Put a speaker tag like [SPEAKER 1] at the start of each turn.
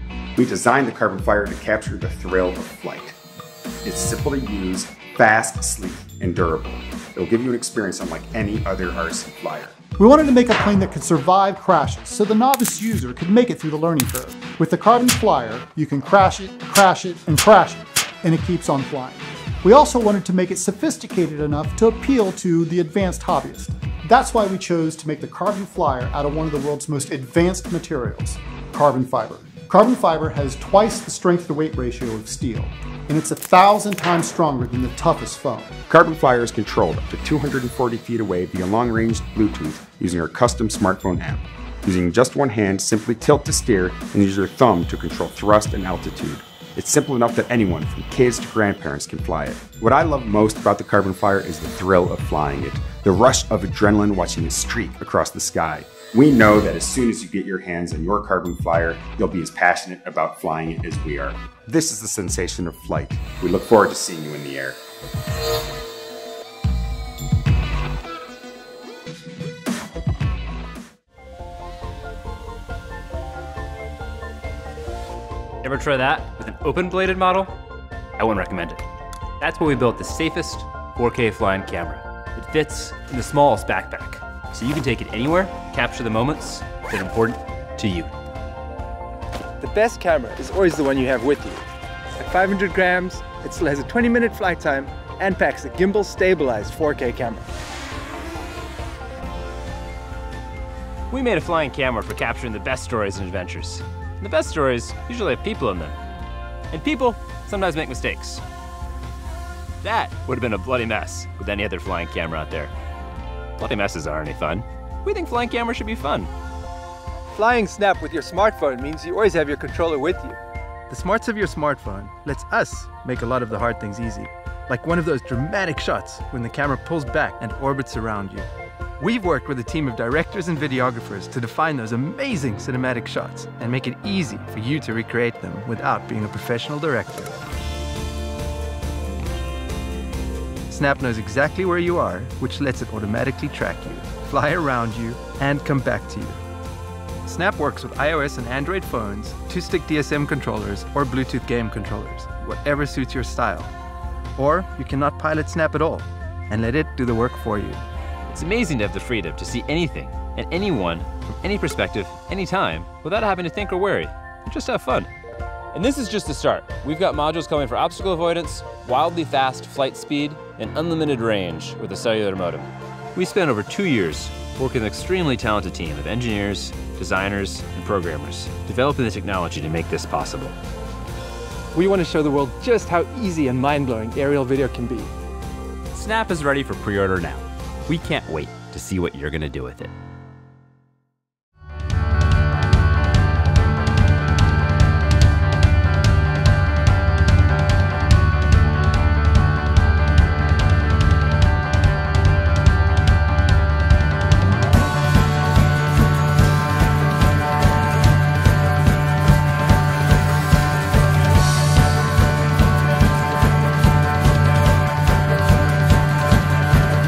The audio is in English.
[SPEAKER 1] We designed the Carbon Flyer to capture the thrill of flight. It's simple to use, fast, sleek, and durable. It will give you an experience unlike any other RC Flyer.
[SPEAKER 2] We wanted to make a plane that could survive crashes so the novice user could make it through the learning curve. With the Carbon Flyer, you can crash it, crash it, and crash it, and it keeps on flying. We also wanted to make it sophisticated enough to appeal to the advanced hobbyist. That's why we chose to make the Carbon Flyer out of one of the world's most advanced materials, carbon fiber. Carbon fiber has twice the strength to weight ratio of steel, and it's a thousand times stronger than the toughest foam.
[SPEAKER 1] Carbon Flyer is controlled up to 240 feet away via long-range Bluetooth using our custom smartphone app. Using just one hand, simply tilt to steer and use your thumb to control thrust and altitude. It's simple enough that anyone, from kids to grandparents, can fly it. What I love most about the Carbon Flyer is the thrill of flying it, the rush of adrenaline watching it streak across the sky. We know that as soon as you get your hands on your Carbon Flyer, you'll be as passionate about flying it as we are. This is the sensation of flight. We look forward to seeing you in the air.
[SPEAKER 3] Ever try that with an open bladed model? I wouldn't recommend it. That's why we built the safest 4K flying camera. It fits in the smallest backpack, so you can take it anywhere, capture the moments that are important to you.
[SPEAKER 4] The best camera is always the one you have with you. At 500 grams, it still has a 20 minute flight time and packs a gimbal stabilized 4K camera.
[SPEAKER 3] We made a flying camera for capturing the best stories and adventures. And the best stories usually have people in them. And people sometimes make mistakes. That would have been a bloody mess with any other flying camera out there. Bloody messes aren't any fun. We think flying cameras should be fun.
[SPEAKER 4] Flying Snap with your smartphone means you always have your controller with you. The smarts of your smartphone lets us make a lot of the hard things easy. Like one of those dramatic shots when the camera pulls back and orbits around you. We've worked with a team of directors and videographers to define those amazing cinematic shots and make it easy for you to recreate them without being a professional director. Snap knows exactly where you are, which lets it automatically track you, fly around you, and come back to you. Snap works with iOS and Android phones, two-stick DSM controllers, or Bluetooth game controllers, whatever suits your style. Or you cannot pilot Snap at all and let it do the work for you.
[SPEAKER 3] It's amazing to have the freedom to see anything and anyone from any perspective, anytime, without having to think or worry. And just have fun. And this is just the start. We've got modules coming for obstacle avoidance, wildly fast flight speed, and unlimited range with a cellular modem. We spent over two years working with an extremely talented team of engineers, designers, and programmers, developing the technology to make this possible.
[SPEAKER 4] We want to show the world just how easy and mind-blowing aerial video can be.
[SPEAKER 3] Snap is ready for pre-order now. We can't wait to see what you're gonna do with it.